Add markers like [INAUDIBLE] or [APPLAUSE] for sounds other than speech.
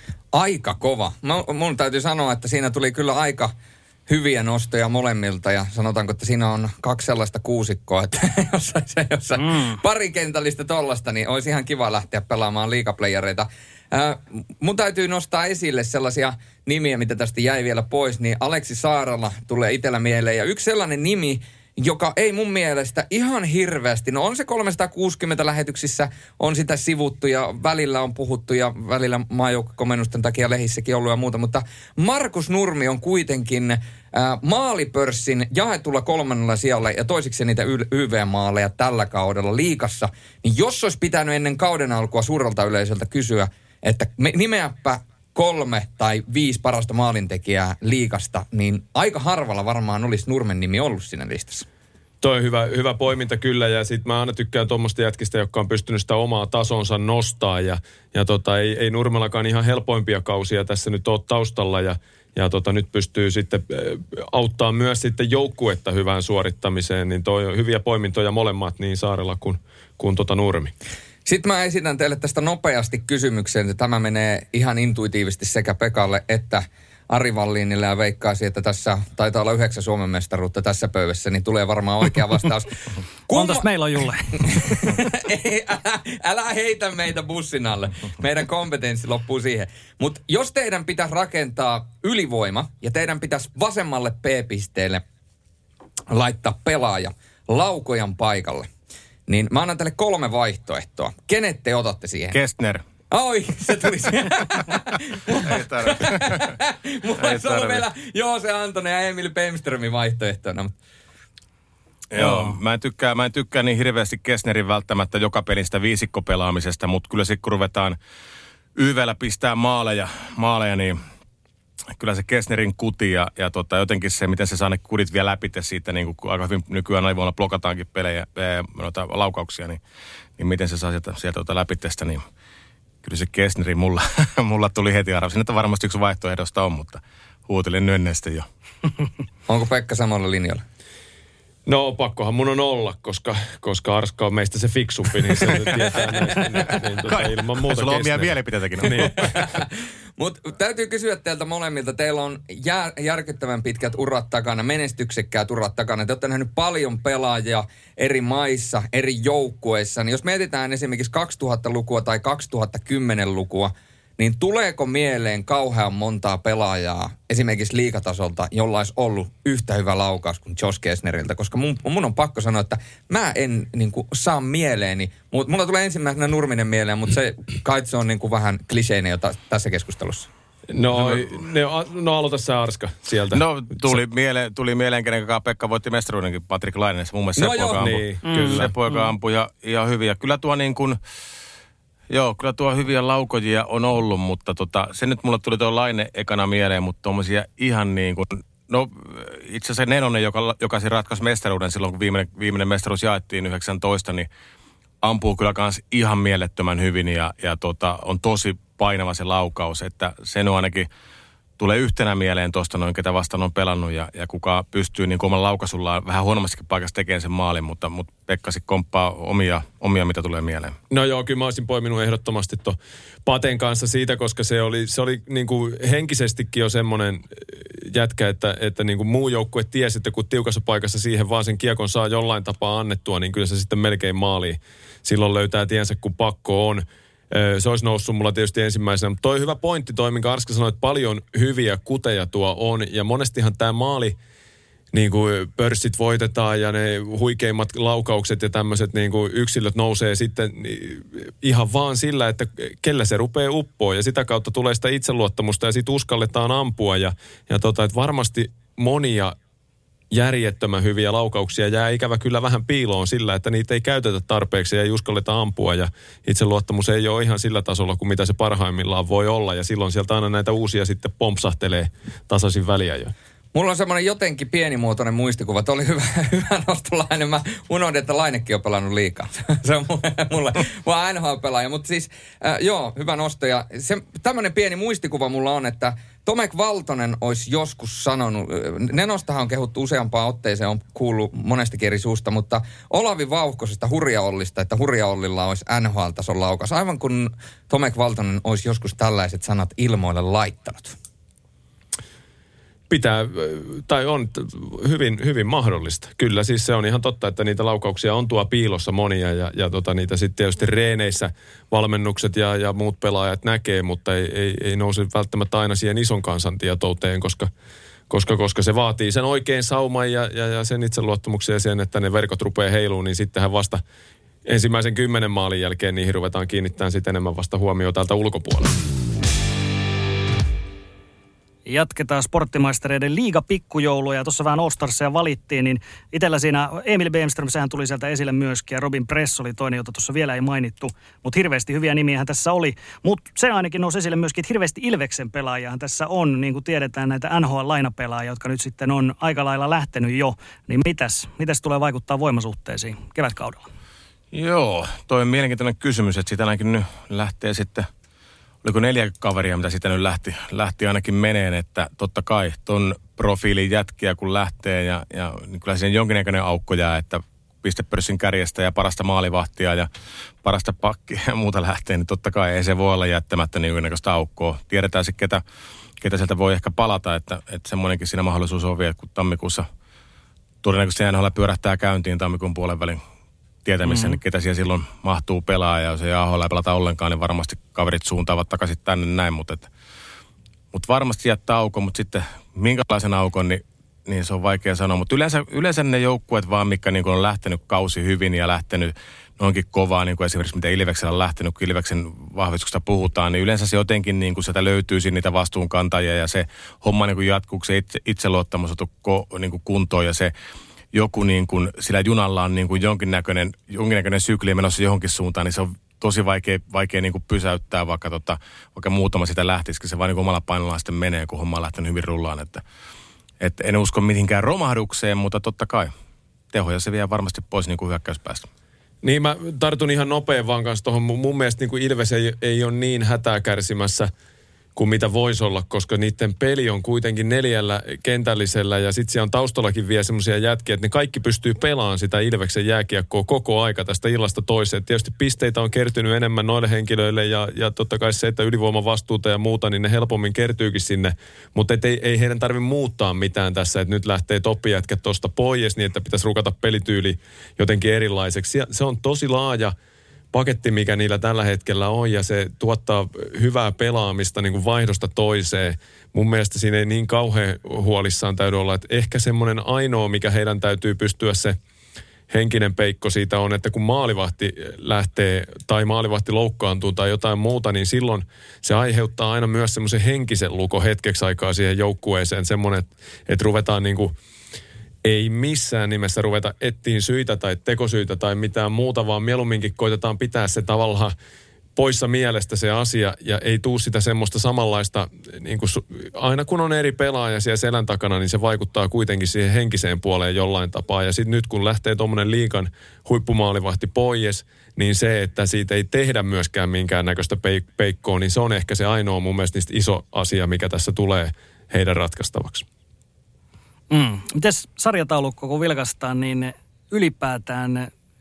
Aika kova. Mä, mun täytyy sanoa, että siinä tuli kyllä aika hyviä nostoja molemmilta ja sanotaanko, että siinä on kaksi sellaista kuusikkoa, että [LAUGHS] jos, jos mm. pari kentällistä tollasta, niin olisi ihan kiva lähteä pelaamaan liikaplayereita. Äh, mun täytyy nostaa esille sellaisia nimiä, mitä tästä jäi vielä pois, niin Aleksi Saaralla tulee itsellä mieleen. Ja yksi sellainen nimi, joka ei mun mielestä ihan hirveästi, no on se 360 lähetyksissä, on sitä sivuttu ja välillä on puhuttu ja välillä maajoukkokomennusten takia lehissäkin ollut ja muuta, mutta Markus Nurmi on kuitenkin äh, maalipörssin jaetulla kolmannella sijalla ja toisiksi niitä YV-maaleja tällä kaudella liikassa, niin jos olisi pitänyt ennen kauden alkua suurelta yleisöltä kysyä, että nimeäpä kolme tai viisi parasta maalintekijää liikasta, niin aika harvalla varmaan olisi Nurmen nimi ollut siinä listassa. Toi hyvä, hyvä poiminta kyllä ja sitten mä aina tykkään tuommoista jätkistä, jotka on pystynyt sitä omaa tasonsa nostaa ja, ja tota, ei, ei Nurmellakaan ihan helpoimpia kausia tässä nyt ole taustalla ja, ja tota, nyt pystyy sitten auttaa myös sitten joukkuetta hyvään suorittamiseen, niin toi on hyviä poimintoja molemmat niin Saarella kuin, kuin tota Nurmi. Sitten mä esitän teille tästä nopeasti kysymyksen, että tämä menee ihan intuitiivisesti sekä Pekalle että Ari Valliinille ja veikkaasi, että tässä taitaa olla yhdeksän Suomen mestaruutta tässä pöydässä, niin tulee varmaan oikea vastaus. [LAUGHS] Kumma... Montas meillä on Julle? [LAUGHS] Ei, älä, älä heitä meitä bussin alle. Meidän kompetenssi loppuu siihen. Mutta jos teidän pitäisi rakentaa ylivoima ja teidän pitäisi vasemmalle P-pisteelle laittaa pelaaja laukojan paikalle – niin mä annan teille kolme vaihtoehtoa. Kenet te otatte siihen? Kestner. Oi, se tuli Ei tarvitse. Mulla olisi ollut vielä Joose Antonen ja Emil Pemströmin vaihtoehtona. Joo, mä en, tykkää, mä en tykkää niin hirveästi Kessnerin välttämättä joka pelistä viisikkopelaamisesta, mutta kyllä sitten kun ruvetaan YVllä pistää maaleja, maaleja niin kyllä se Kessnerin kuti ja, ja tota, jotenkin se, miten se saa ne kudit vielä läpi siitä, niin kuin aika hyvin nykyään aivoilla blokataankin pelejä, ää, noita laukauksia, niin, niin miten se saa sieltä, sieltä tota läpi tästä, niin kyllä se Kessneri mulla, [LAUGHS] mulla tuli heti arvasin, että varmasti yksi vaihtoehdosta on, mutta huutelin nynnestä jo. Onko Pekka samalla linjalla? No pakkohan mun on olla, koska, koska Arska on meistä se fiksumpi, niin se tietää näistä, niin, niin tota, ilman muuta Sulla on omia mielipiteitäkin niin. [LAUGHS] Mutta täytyy kysyä teiltä molemmilta. Teillä on jär, järkyttävän pitkät urat takana, menestyksekkäät urat takana. Te olette nähnyt paljon pelaajia eri maissa, eri joukkueissa. Niin jos mietitään esimerkiksi 2000-lukua tai 2010-lukua – niin tuleeko mieleen kauhean montaa pelaajaa esimerkiksi liikatasolta, jolla olisi ollut yhtä hyvä laukaus kuin Josh Kessneriltä? Koska mun, mun on pakko sanoa, että mä en niin kuin, saa mieleeni, mutta mulla tulee ensimmäisenä Nurminen mieleen, mutta se kai se on niin kuin vähän kliseinen jo tässä keskustelussa. No, ne, no aloita se Arska sieltä. No tuli, se... mieleen, tuli mieleen, kenen kanssa Pekka voitti mestaruudenkin, Patrick Lainen. Mun mielestä no se poika ampui, niin, kyllä. Se poika mm. ampui ja. Ja kyllä tuo niin kuin, Joo, kyllä tuo hyviä laukojia on ollut, mutta tota, se nyt mulle tuli tuo Laine ekana mieleen, mutta tuommoisia ihan niin kuin, no itse asiassa Nenonen, joka, joka se ratkaisi mestaruuden silloin, kun viimeinen, viimeinen mestaruus jaettiin 19, niin ampuu kyllä kans ihan mielettömän hyvin ja, ja tota, on tosi painava se laukaus, että sen on ainakin tulee yhtenä mieleen tuosta noin, ketä vastaan on pelannut ja, ja kuka pystyy niin omalla laukasullaan vähän huonommassakin paikassa tekemään sen maalin, mutta, mutta Pekka sitten komppaa omia, omia, mitä tulee mieleen. No joo, kyllä mä olisin poiminut ehdottomasti tuon Paten kanssa siitä, koska se oli, se oli niin kuin henkisestikin jo semmoinen äh, jätkä, että, että niin kuin muu joukkue tiesi, että kun tiukassa paikassa siihen vaan sen kiekon saa jollain tapaa annettua, niin kyllä se sitten melkein maaliin silloin löytää tiensä, kun pakko on se olisi noussut mulla tietysti ensimmäisenä. Mutta toi hyvä pointti, toi minkä Arska sanoi, että paljon hyviä kuteja tuo on. Ja monestihan tämä maali, niin kuin pörssit voitetaan ja ne huikeimmat laukaukset ja tämmöiset niin kuin yksilöt nousee sitten ihan vaan sillä, että kellä se rupeaa uppoa ja sitä kautta tulee sitä itseluottamusta ja sitten uskalletaan ampua ja, ja tota, että varmasti monia järjettömän hyviä laukauksia. Jää ikävä kyllä vähän piiloon sillä, että niitä ei käytetä tarpeeksi ja ei uskalleta ampua. Ja itseluottamus ei ole ihan sillä tasolla kuin mitä se parhaimmillaan voi olla. Ja silloin sieltä aina näitä uusia sitten pompsahtelee tasaisin väliä jo. Mulla on semmoinen jotenkin pienimuotoinen muistikuva. Tuo oli hyvä, [LAUGHS] hyvä nostolainen. Mä unohdin, että Lainekin on pelannut liikaa. [LAUGHS] se on mulle, mulle vaan NHL-pelaaja. Mutta siis, äh, joo, hyvä nosto. Ja se, tämmöinen pieni muistikuva mulla on, että Tomek Valtonen olisi joskus sanonut, Nenostahan on kehuttu useampaan otteeseen, on kuullut monestakin eri suusta, mutta Olavi Vauhkosesta Hurjaollista, että Hurjaollilla olisi NHL-tason laukas. Aivan kun Tomek Valtonen olisi joskus tällaiset sanat ilmoille laittanut pitää, tai on hyvin, hyvin mahdollista. Kyllä siis se on ihan totta, että niitä laukauksia on tuo piilossa monia ja, ja tota, niitä sitten tietysti reeneissä valmennukset ja, ja muut pelaajat näkee, mutta ei, ei, ei nouse välttämättä aina siihen ison kansan tietouteen, koska, koska, koska se vaatii sen oikein sauman ja, ja, ja sen itseluottamuksen ja sen, että ne verkot rupeaa heiluun, niin sittenhän vasta ensimmäisen kymmenen maalin jälkeen niihin ruvetaan kiinnittämään sitten enemmän vasta huomioon täältä ulkopuolella. Jatketaan sporttimaistereiden liiga pikkujouluja. Tuossa vähän Ostarsia valittiin, niin itsellä siinä Emil Beemström, sehän tuli sieltä esille myöskin, ja Robin Press oli toinen, jota tuossa vielä ei mainittu. Mutta hirveästi hyviä nimiä tässä oli. Mutta se ainakin nousi esille myöskin, että hirveästi Ilveksen pelaajahan tässä on, niin kuin tiedetään näitä NHL-lainapelaajia, jotka nyt sitten on aika lailla lähtenyt jo. Niin mitäs, mitäs tulee vaikuttaa voimasuhteisiin kevätkaudella? Joo, toi on mielenkiintoinen kysymys, että siitä ainakin nyt lähtee sitten – oliko neljä kaveria, mitä sitä nyt lähti, lähti ainakin meneen, että totta kai ton profiilin jätkiä kun lähtee ja, ja niin kyllä siinä jonkinnäköinen aukko jää, että pistepörssin kärjestä ja parasta maalivahtia ja parasta pakkia ja muuta lähtee, niin totta kai ei se voi olla jättämättä niin jonkinnäköistä aukkoa. Tiedetään sitten, ketä, ketä sieltä voi ehkä palata, että, että semmoinenkin siinä mahdollisuus on vielä, kun tammikuussa todennäköisesti NHL pyörähtää käyntiin tammikuun puolen välin tietämissä, mm-hmm. niin ketä siellä silloin mahtuu pelaa ja jos ei AHL ei pelata ollenkaan, niin varmasti kaverit suuntaavat takaisin tänne näin, mutta, et, mutta varmasti jättää aukon, mutta sitten minkälaisen aukon, niin, niin se on vaikea sanoa. Mutta yleensä, yleensä ne joukkueet vaan, mikä niin on lähtenyt kausi hyvin ja lähtenyt noinkin kovaa, niin kuin esimerkiksi mitä Ilveksellä on lähtenyt, kun Ilveksen vahvistuksesta puhutaan, niin yleensä se jotenkin niin kuin sieltä löytyy niitä vastuunkantajia ja se homma niin kuin jatkuu, se itse, itseluottamus on niin kuin kuntoon ja se joku niin kuin, sillä junalla on niin kuin jonkinnäköinen, jonkinnäköinen sykli menossa johonkin suuntaan, niin se on tosi vaikea, vaikea niin kuin pysäyttää, vaikka, tota, vaikka muutama sitä lähtisi, se vain niin omalla painollaan sitten menee, kun homma on lähtenyt hyvin rullaan. Että, että en usko mihinkään romahdukseen, mutta totta kai tehoja se vie varmasti pois niin kuin hyökkäyspäästä. Niin mä tartun ihan nopein vaan kanssa tuohon. Mun mielestä niin kuin Ilves ei, ei ole niin hätää kärsimässä – kuin mitä voisi olla, koska niiden peli on kuitenkin neljällä kentällisellä ja sitten siellä on taustallakin vielä semmoisia jätkiä, että ne kaikki pystyy pelaamaan sitä Ilveksen jääkiekkoa koko aika tästä illasta toiseen. Tietysti pisteitä on kertynyt enemmän noille henkilöille ja, ja totta kai se, että ylivoimavastuuta ja muuta, niin ne helpommin kertyykin sinne, mutta ei, ei heidän tarvitse muuttaa mitään tässä, että nyt lähtee toppijätkät tuosta pois niin, että pitäisi rukata pelityyli jotenkin erilaiseksi. Se on tosi laaja paketti, mikä niillä tällä hetkellä on, ja se tuottaa hyvää pelaamista niin kuin vaihdosta toiseen. Mun mielestä siinä ei niin kauhean huolissaan täydy olla, että ehkä semmoinen ainoa, mikä heidän täytyy pystyä se henkinen peikko siitä on, että kun maalivahti lähtee tai maalivahti loukkaantuu tai jotain muuta, niin silloin se aiheuttaa aina myös semmoisen henkisen luko hetkeksi aikaa siihen joukkueeseen. Semmoinen, että, että ruvetaan niin kuin – ei missään nimessä ruveta ettiin syitä tai tekosyitä tai mitään muuta, vaan mieluumminkin koitetaan pitää se tavallaan poissa mielestä se asia ja ei tuu sitä semmoista samanlaista, niin kuin, aina kun on eri pelaaja siellä selän takana, niin se vaikuttaa kuitenkin siihen henkiseen puoleen jollain tapaa. Ja sitten nyt kun lähtee tuommoinen liikan huippumaalivahti pois, niin se, että siitä ei tehdä myöskään minkäännäköistä peik- peikkoa, niin se on ehkä se ainoa mun mielestä iso asia, mikä tässä tulee heidän ratkaistavaksi. Mm. Mites sarjataulukko, kun vilkastaan, niin ylipäätään